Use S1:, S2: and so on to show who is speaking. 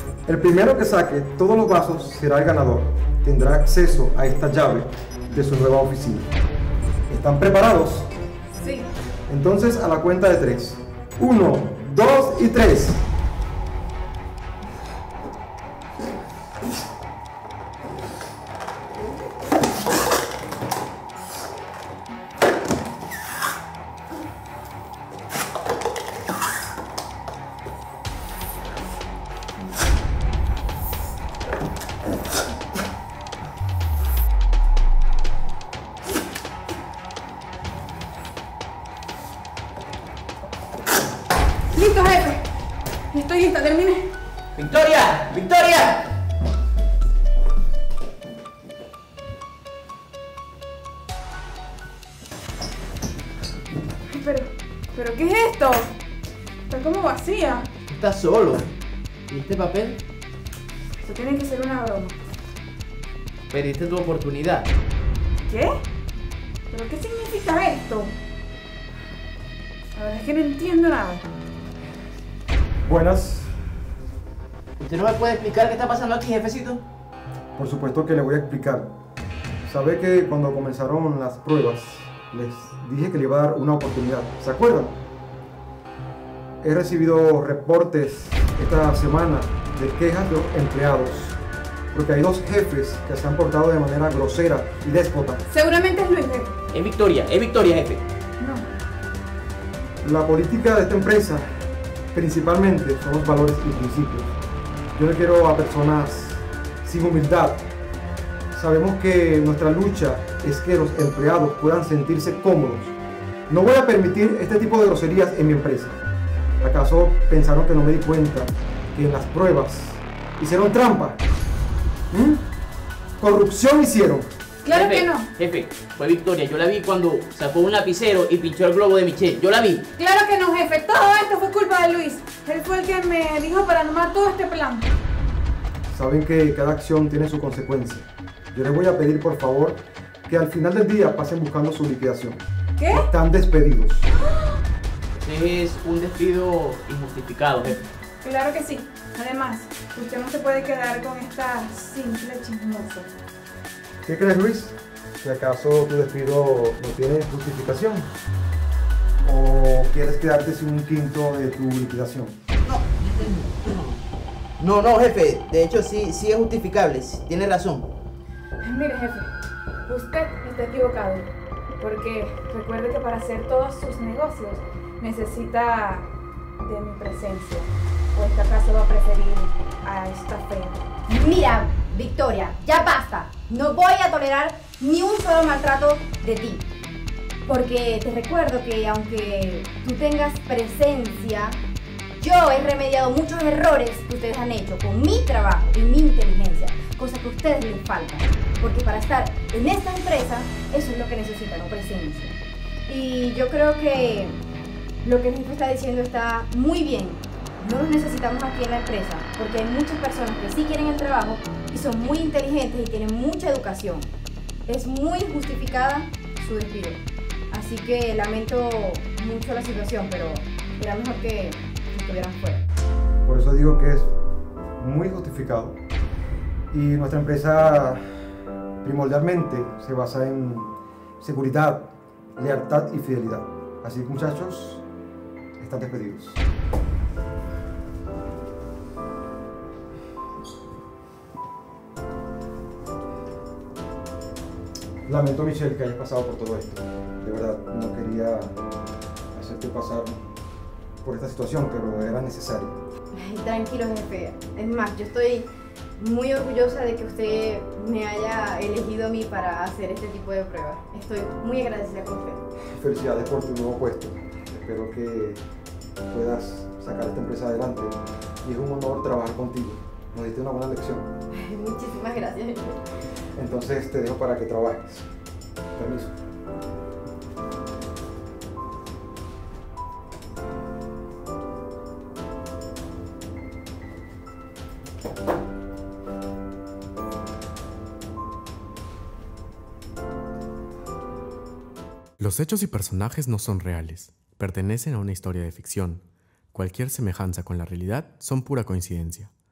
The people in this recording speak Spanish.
S1: El primero que saque todos los vasos será el ganador. Tendrá acceso a esta llave de su nueva oficina. ¿Están preparados?
S2: Sí.
S1: Entonces a la cuenta de tres. Uno, dos y tres.
S2: Listo, jefe. Estoy lista, terminé.
S3: ¡Victoria! ¡Victoria!
S2: Ay, Pero, ¿pero qué es esto? Está como vacía.
S3: Tú estás solo. ¿Y este papel?
S2: Esto tiene que ser una broma.
S3: Perdiste tu oportunidad.
S2: ¿Qué? ¿Pero qué significa esto? La verdad es que no entiendo nada.
S1: Buenas.
S3: ¿Usted no me puede explicar qué está pasando aquí, jefecito?
S1: Por supuesto que le voy a explicar. Sabe que cuando comenzaron las pruebas les dije que le iba a dar una oportunidad. ¿Se acuerdan? He recibido reportes esta semana de quejas de los empleados porque hay dos jefes que se han portado de manera grosera y déspota.
S2: Seguramente es Luis, jefe.
S3: Es Victoria, es Victoria, jefe.
S2: No.
S1: La política de esta empresa principalmente son los valores y principios. Yo no quiero a personas sin humildad. Sabemos que nuestra lucha es que los empleados puedan sentirse cómodos. No voy a permitir este tipo de groserías en mi empresa. ¿Acaso pensaron que no me di cuenta que en las pruebas hicieron trampa? ¿Mm? Corrupción hicieron.
S2: Claro
S3: Jefe,
S2: que no.
S3: Jefe, fue Victoria. Yo la vi cuando sacó un lapicero y pinchó el globo de Michelle. Yo la vi.
S2: Claro que no, jefe. Todo esto fue culpa de Luis. Él fue el que me dijo para armar todo este plan.
S1: Saben que cada acción tiene su consecuencia. Yo les voy a pedir por favor que al final del día pasen buscando su liquidación.
S2: ¿Qué?
S1: Están despedidos.
S3: Ese es un despido injustificado, jefe.
S2: Claro que sí. Además, usted no se puede quedar con esta simple chismosa.
S1: ¿Qué crees Luis? ¿Si acaso tu despido no tiene justificación? ¿O quieres quedarte sin un quinto de tu liquidación?
S3: No, no, jefe. De hecho, sí, sí es justificable. sí, Tiene razón.
S2: Mire, jefe, usted está equivocado. Porque recuerde que para hacer todos sus negocios necesita de mi presencia. ¿O esta casa va a preferir a esta fea?
S4: Mira, Victoria, ya basta. No voy a tolerar ni un solo maltrato de ti. Porque te recuerdo que aunque tú tengas presencia, yo he remediado muchos errores que ustedes han hecho con mi trabajo y mi inteligencia, cosa que a ustedes les falta. Porque para estar en esta empresa, eso es lo que necesitan, presencia. Y yo creo que lo que el está diciendo está muy bien. No los necesitamos aquí en la empresa, porque hay muchas personas que sí quieren el trabajo y son muy inteligentes y tienen mucha educación. Es muy injustificada su despido. Así que lamento mucho la situación, pero era mejor que estuvieran fuera.
S1: Por eso digo que es muy justificado. Y nuestra empresa primordialmente se basa en seguridad, lealtad y fidelidad. Así que muchachos, están despedidos. Lamento, Michelle, que hayas pasado por todo esto. De verdad, no quería hacerte pasar por esta situación, pero era necesario.
S4: Ay, tranquilo, jefe. Es más, yo estoy muy orgullosa de que usted me haya elegido a mí para hacer este tipo de pruebas. Estoy muy agradecida con usted.
S1: Felicidades por tu nuevo puesto. Espero que puedas sacar esta empresa adelante. Y es un honor trabajar contigo. Nos diste una buena lección.
S4: Ay, Muchísimas gracias.
S1: Entonces te dejo para que trabajes. Permiso.
S5: Los hechos y personajes no son reales, pertenecen a una historia de ficción. Cualquier semejanza con la realidad son pura coincidencia.